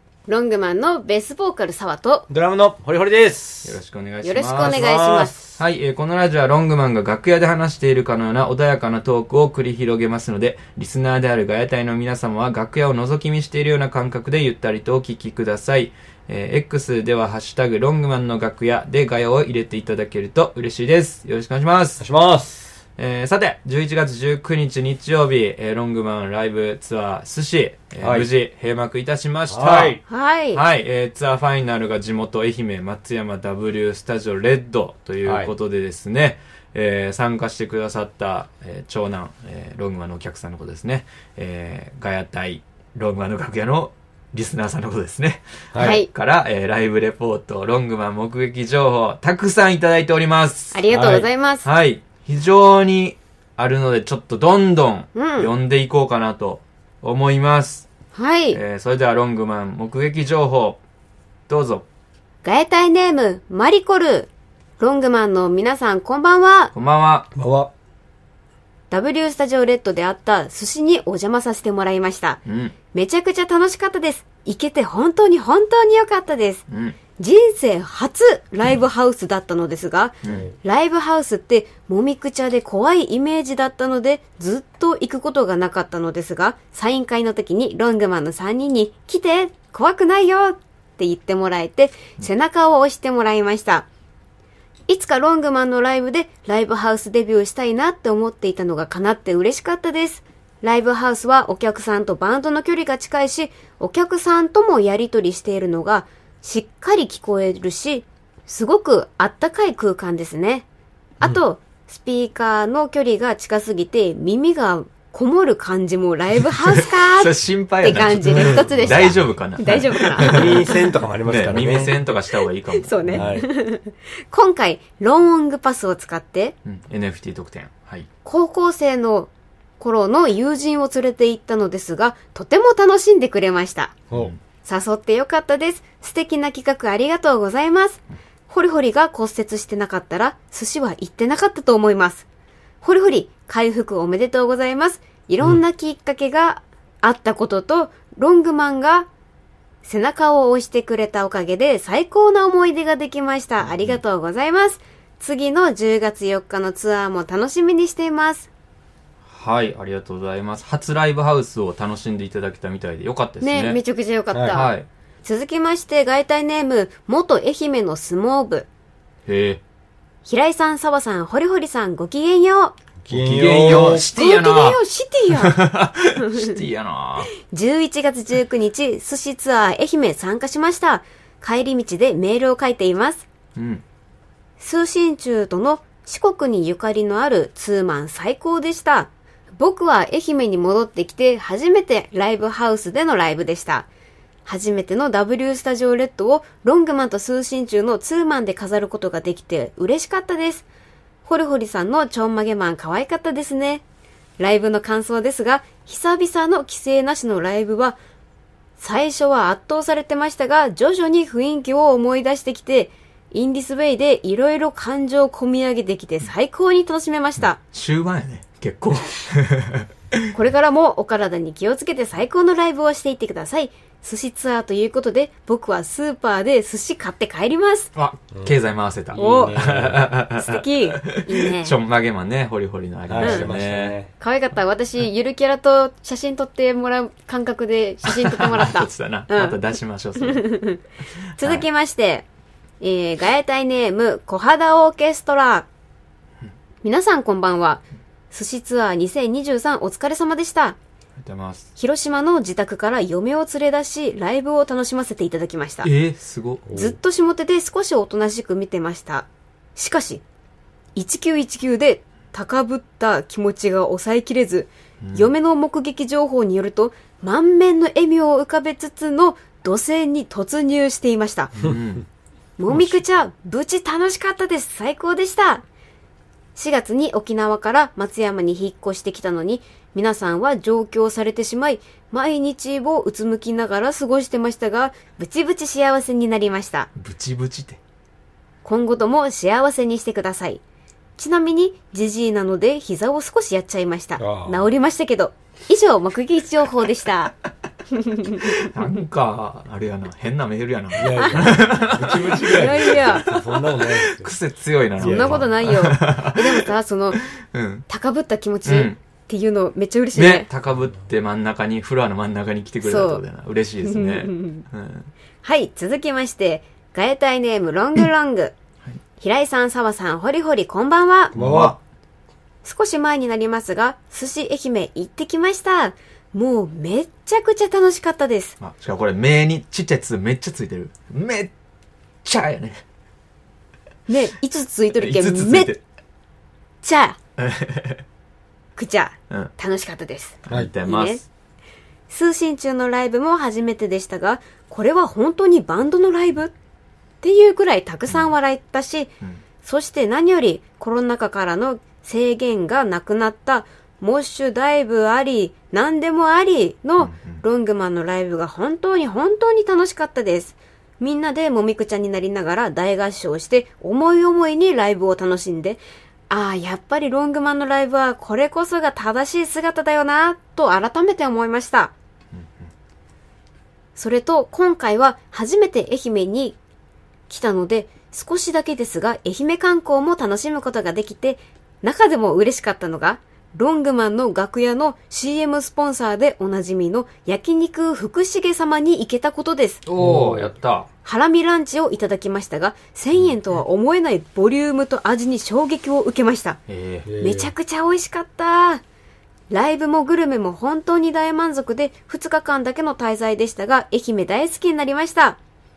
ロングマンのベースボーカル沢と、ドラムのホリホリです。よろしくお願いします。よろしくお願いします。はい、えーこのラジオはロングマンが楽屋で話しているかのような穏やかなトークを繰り広げますので、リスナーであるガヤ隊の皆様は楽屋を覗き見しているような感覚でゆったりとお聞きください。えー X ではハッシュタグロングマンの楽屋でガヤを入れていただけると嬉しいです。よろしくお願いしまお願いす。します。えーさて、11月19日日曜日、えーロングマンライブツアー寿司、えーはい無事閉幕いたしました。はいはい。はい、えーツアーファイナルが地元愛媛松山 W スタジオレッドということでですね、えー参加してくださった、えー長男、えーロングマンのお客さんのことですね、えーガヤ隊ロングマンの楽屋のリスナーさんのことですね、はいから、えーライブレポートロングマン目撃情報たくさんいただいておりますありがとうございます。はい非常にあるのでちょっとどんどんうん読んでいこうかなと思います、はい。えーそれではロングマン目撃情報どうぞガエタイネーム、マリコル。ロングマンの皆さんこんばんは。こんばんはこんばんは。 W スタジオレッドであった寿司にお邪魔させてもらいました。うんめちゃくちゃ楽しかったです。行けて本当に本当に良かったです。うん人生初ライブハウスだったのですが、ライブハウスってもみくちゃで怖いイメージだったのでずっと行くことがなかったのですが、サイン会の時にロングマンの3人に来て怖くないよって言ってもらえて背中を押してもらいました。いつかロングマンのライブでライブハウスデビューしたいなって思っていたのが叶って嬉しかったです。ライブハウスはお客さんとバンドの距離が近いし、お客さんともやりとりしているのがしっかり聞こえるし、すごくあったかい空間ですね。あと、スピーカーの距離が近すぎて耳がこもる感じもライブハウスかそ れー心っ配てやな感じで一つでした。大丈夫かな大丈夫かな 耳栓とかもありますからね。ね耳栓とかした方がいいかもそうね。はい。今回、ロンングパスを使って、うん NFT 特典はい高校生の頃の友人を連れて行ったのですが、とても楽しんでくれました。お誘ってよかったです。素敵な企画ありがとうございます。ホリホリが骨折してなかったら、寿司は行ってなかったと思います。ホリホリ、回復おめでとうございます。いろんなきっかけがあったことと、ロングマンが背中を押してくれたおかげで最高な思い出ができました。ありがとうございます。次の10月4日のツアーも楽しみにしています。はいありがとうございます初ライブハウスを楽しんでいただけたみたいでよかったですねねめちゃくちゃよかった。はいへ続きまして、外体ネーム、元愛媛の相撲部。え平井さん、沢さん、ホリホリさん、ごきげんよう。ごきごきげんようシごテきィげやんよなう、シティや。シティやな11月19日、寿司ツアー愛媛参加しました。帰り道でメールを書いています。うん通信中との四国にゆかりのあるツーマン最高でした。僕は愛媛に戻ってきて初めてライブハウスでのライブでした。初めての W スタジオレッドをロングマンと通信中のツーマンで飾ることができて嬉しかったです。ホルホリさんのちょんまげマン可愛かったですね。ライブの感想ですが、久々の規制なしのライブは最初は圧倒されてましたが、徐々に雰囲気を思い出してきて、インディスウェイでいろいろ感情を込み上げてきて最高に楽しめました。終盤やね結構これからもお体に気をつけて最高のライブをしていってください。寿司ツアーということで、僕はスーパーで寿司買って帰ります。あ経済回せたおいいね素敵。いい ねち。ょんまげマンねホリホリのありまはい、ししてたましたねね。可愛かった。私、ゆるキャラと写真撮ってもらう感覚で写真撮ってもらっ たそう。だな、うんまた出しましょうそれ続きまして、えー、ガヤ隊ネーム、小肌オーケストラ。皆さんこんばんは。寿司ツアー2023お疲れ様でした。ありがとうございます。広島の自宅から嫁を連れ出し、ライブを楽しませていただきましたえ。ー、すごっ。ずっと下手で少しおとなしく見てました。しかし、1919で高ぶった気持ちが抑えきれず、嫁の目撃情報によると、満面の笑みを浮かべつつの土星に突入していました。うん。もみくちゃん、無事楽しかったです。最高でした。4月に沖縄から松山に引っ越してきたのに、皆さんは上京されてしまい、毎日をうつむきながら過ごしてましたが、ブチブチ幸せになりました。ブチブチって。今後とも幸せにしてください。ちなみに、ジジイなので膝を少しやっちゃいました。あ治ーりましたけど。以上、目撃情報でした。なんか、あれやな、変なメールやな。いやいや、ムチムチいぐらい。やいや、そんなことないですよ。癖強いな。。そんなことないいよ。え、でもさ、その、うん。高ぶった気持ちうっんていうのめっちゃ嬉しいねね、。高ぶって真ん中に、フロアの真ん中に来てくれたってことやな。嬉しいですね。うん。はい、続きまして、ガエタイネームロングロング。平井さん、沢さん、ホリホリ、こんばんはこ。んばんは。少し前になりますが、寿司愛媛行ってきました。もうめっちゃくちゃ楽しかったです。あ、しかもこれ、目にちっちゃいつめっちゃついてる。めっちゃやね。ね、5つついとるけ5つん、つめいってる。ちゃ、くちゃ、うん。楽しかったです。ありがとうございます。通信中のライブも初めてでしたが、これは本当にバンドのライブっていうくらいたくさん笑ったし、んそして何よりコロナ禍からの制限がなくなった、モッシュダイブあり、何でもありのロングマンのライブが本当に本当に楽しかったです。みんなでもみくちゃになりながら大合唱して思い思いにライブを楽しんで、ああ、やっぱりロングマンのライブはこれこそが正しい姿だよな、と改めて思いました。それと、今回は初めて愛媛に来たので、少しだけですが、愛媛観光も楽しむことができて、中でも嬉しかったのが、ロングマンの楽屋の CM スポンサーでおなじみの焼肉福重様に行けたことです。おおやった。ハラミランチをいただきましたが、1000円とは思えないボリュームと味に衝撃を受けました。ええ。めちゃくちゃ美味しかった。ライブもグルメも本当に大満足で、2日間だけの滞在でしたが、愛媛大好きになりました。